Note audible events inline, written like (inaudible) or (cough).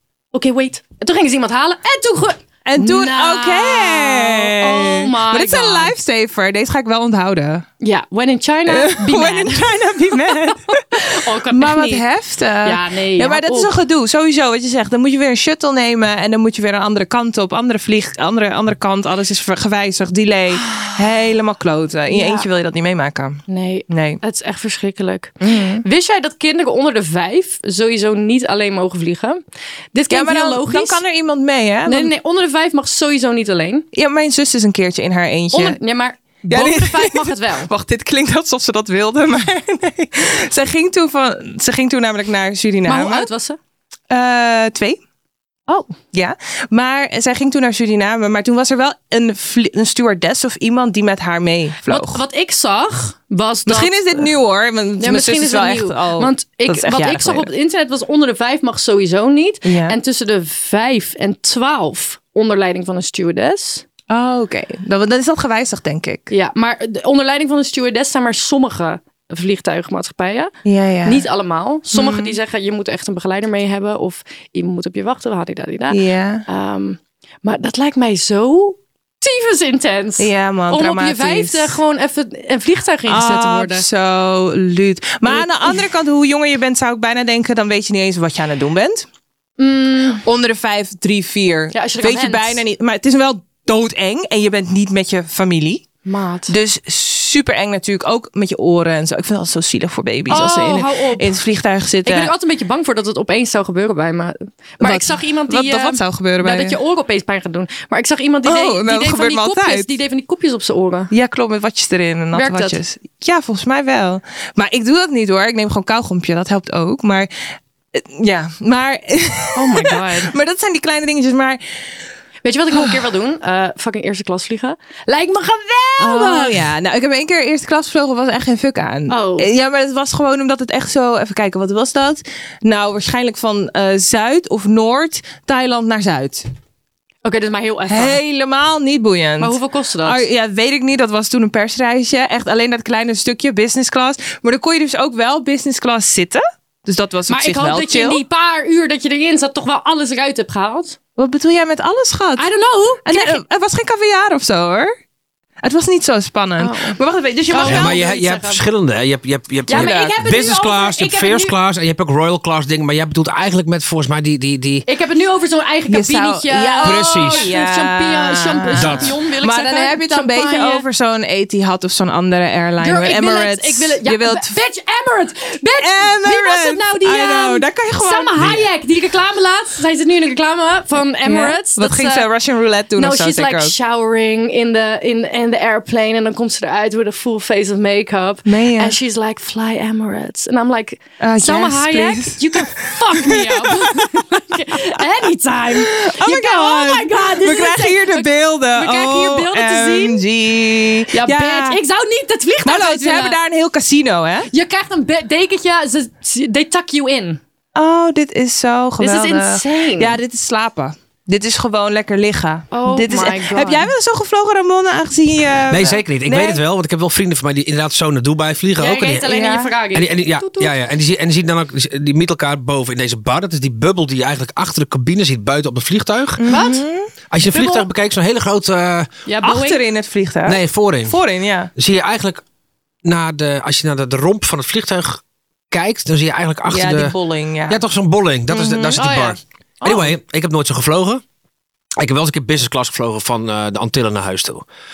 Oké, wait. En toen gingen ze iemand halen. En toen... ge- En toen, Nou, oké. Oh my maar dit is een God. lifesaver. Deze ga ik wel onthouden. Ja, when in (laughs) China, be When in mad. China, be mad. Oh, ik kan maar (laughs) echt wat niet. heftig. Ja, nee, Ja, maar hou dat is op. een gedoe. Sowieso, wat je zegt. Dan moet je weer een shuttle nemen. En dan moet je weer een andere kant op. Andere vlieg, andere, andere kant. Alles is ver- gewijzigd. Delay. (gasps) Helemaal kloten. In je Ja. eentje wil je dat niet meemaken. Nee, Nee. Mhm. Het is echt verschrikkelijk. Wist jij dat kinderen onder de vijf sowieso niet alleen mogen vliegen? Dit klinkt maar heel dan, logisch. dan kan er iemand mee, hè? Nee, Want- nee, nee, onder de vijf mag sowieso niet alleen. Ja, mijn zus is een keertje in haar eentje. Onder, nee, maar Ja, boven nee. de vijf mag het wel. (laughs) Wacht, dit klinkt alsof ze dat wilde, maar (laughs) nee. Zij ging toen, van, ze ging toen namelijk naar Suriname. Maar hoe oud was ze? Eh, twee. Oh, Ja, maar zij ging toen naar Suriname. Maar toen was er wel een, vlie- een stewardess of iemand die met haar mee vloog. wat, wat ik zag was dat... misschien is dit nieuw hoor. want mijn Ja, zus misschien is wel het nieuw. echt al. Want ik, dat is echt wat jaren ik zag op het geleden. internet was onder de vijf mag sowieso niet. Ja. En tussen de vijf en twaalf onder leiding van een stewardess. Oh, oké. Dan, dan is dat gewijzigd, denk ik. Ja, maar de- onder leiding van een stewardess zijn maar sommige vliegtuigmaatschappijen. Ja, ja. Mhm. Niet allemaal. Sommigen die zeggen je moet echt een begeleider mee hebben of iemand moet op je wachten. Hadidadida. Ja. Ehm, maar dat lijkt mij zo tyfus intens. Ja, man. Om op je dramatisch. vijfde gewoon even een vliegtuig ingezet te worden. Absoluut. Maar aan de andere kant, hoe jonger je bent, zou ik bijna denken, dan weet je niet eens wat je aan het doen bent. Onder de 5, 3, 4. Mm. Ja, als je er weet aan je bent. bijna niet. Maar het is wel doodeng en je bent niet met je familie. Maat. Dus super eng natuurlijk, ook met je oren en zo. Ik vind dat zo zielig voor baby's als ze Oh, in, hou op. in het vliegtuig ik zitten. ben ook altijd een beetje bang voor dat het opeens zou gebeuren bij me. Maar Wat? ik zag iemand die... Wat- wat- eh, wat zou gebeuren nou, bij Dat je? je oren opeens pijn gaat doen. Maar ik zag iemand die, Oh, deed, nou, die, dat deed van gebeurt die me kopjes, altijd. die deed van die kopjes op zijn (laughs) oren. Ja, klopt, met watjes erin en natte Werkt dat? watjes. Ja, volgens mij wel. Maar ik doe dat niet hoor. Ik neem gewoon kauwgompje, dat helpt ook. Maar eh, ja, maar, (laughs) Oh my god. maar dat zijn die kleine dingetjes. Maar (laughs) Weet je wat ik nog een keer wil doen? Eh, fucking eerste klas vliegen. Lijkt me geweldig! Oh ja, nou ik heb één keer eerste klas gevlogen, was echt geen fuck aan. Oh. Eh, Ja, maar het was gewoon omdat het echt zo, even kijken, wat was dat? Nou, waarschijnlijk van eh, Zuid of Noord, Thailand naar Zuid. Oké, dit is maar heel even. Helemaal niet boeiend. Oh. Maar hoeveel kostte dat? Ah, ja, weet ik niet. Dat was toen een persreisje. Echt alleen dat kleine stukje business class. Maar dan kon je dus ook wel business class zitten. Dus dat was op maar ik zich hoop wel dat chill. je in die paar uur dat je erin zat toch wel alles eruit hebt gehaald. Wat bedoel jij met alles, schat? I don't know. En Krijg eh, je- het was geen kaviaar of zo, hoor. Het was niet zo spannend. Oh. Maar wacht even. Dus je mag Oh, Ja, wel maar je, wil je iets hebt zeggen. verschillende. hè. Je hebt, je hebt, je hebt, Ja, je maar hebt ik heb het nu business over- class, je ik heb hebt het first nu- class en je hebt ook royal class dingen. Maar jij bedoelt eigenlijk met volgens mij die... die, die Ik heb het nu over zo'n eigen Je zou- kabinetje. ja, Precies. Een ja. champignon, champ- champignon wil ik Maar dan zeggen. heb je het dan Champagne. beter over zo'n Etihad of zo'n andere airline. Girl, hoor. ik wil het. Emirates. Ik wil het. Ja, je wilt... Bitch, Emirates. Bitch. Wie was het nou die... I know, ehm, daar kan je gewoon- Salma Hayek, die reclame laat. Zij zit nu in de reclame van Emirates. Wat Dat eh, ging ze- ze Russian roulette doen No, of zo? she's zeker like ook? showering in the in in the airplane, en dan komt ze eruit with a full face of makeup. Meen je? And she's like, "Fly Emirates," and I'm like, Uh, "Salma yes, Hayek, please." you can fuck me (laughs) up (laughs) Like, anytime." Oh my You can- god. oh my god, this we is insane. krijgen hier de beelden. Oh, we krijgen hier beelden te zien. zien. Ja, bitch, ik zou niet het vliegtuig Hallo, uit Nou, ze hebben willen. daar een heel casino, hè? Je krijgt een be- dekentje, ze, ze- they tuck you in. Oh, dit is zo is geweldig. insane. Ja, dit is slapen. Dit is gewoon lekker liggen. Oh dit is, my God. Heb jij wel eens zo gevlogen, Ramon, aangezien je... nee, zeker niet. Ik Nee. weet het wel, want ik heb wel vrienden van mij die inderdaad zo naar Dubai vliegen. Jij ook en die- reed alleen Ja. in je Ferrari. En die, en die- ja, Toet, toet. ja, ja, en die, zie- en die ziet dan ook die- die met elkaar boven in deze bar. Dat is die bubbel die je eigenlijk achter de cabine ziet buiten op het vliegtuig. Wat? Als je een vliegtuig Mm. Bubbel? bekijkt, zo'n hele grote... eh, Ja, Boeing. Achterin het vliegtuig? nee, voorin. Voorin, ja. Zie je eigenlijk, naar de, als je naar de, de romp van het vliegtuig kijkt, dan zie je eigenlijk achter ja, de... die bolling, ja. Mhm. Ja, toch zo'n bolling. Dat is de, daar zit die Oh, ja. bar. Anyway, ik heb nooit zo gevlogen. Ik heb wel eens een keer business class gevlogen van eh, de Antillen naar huis toe.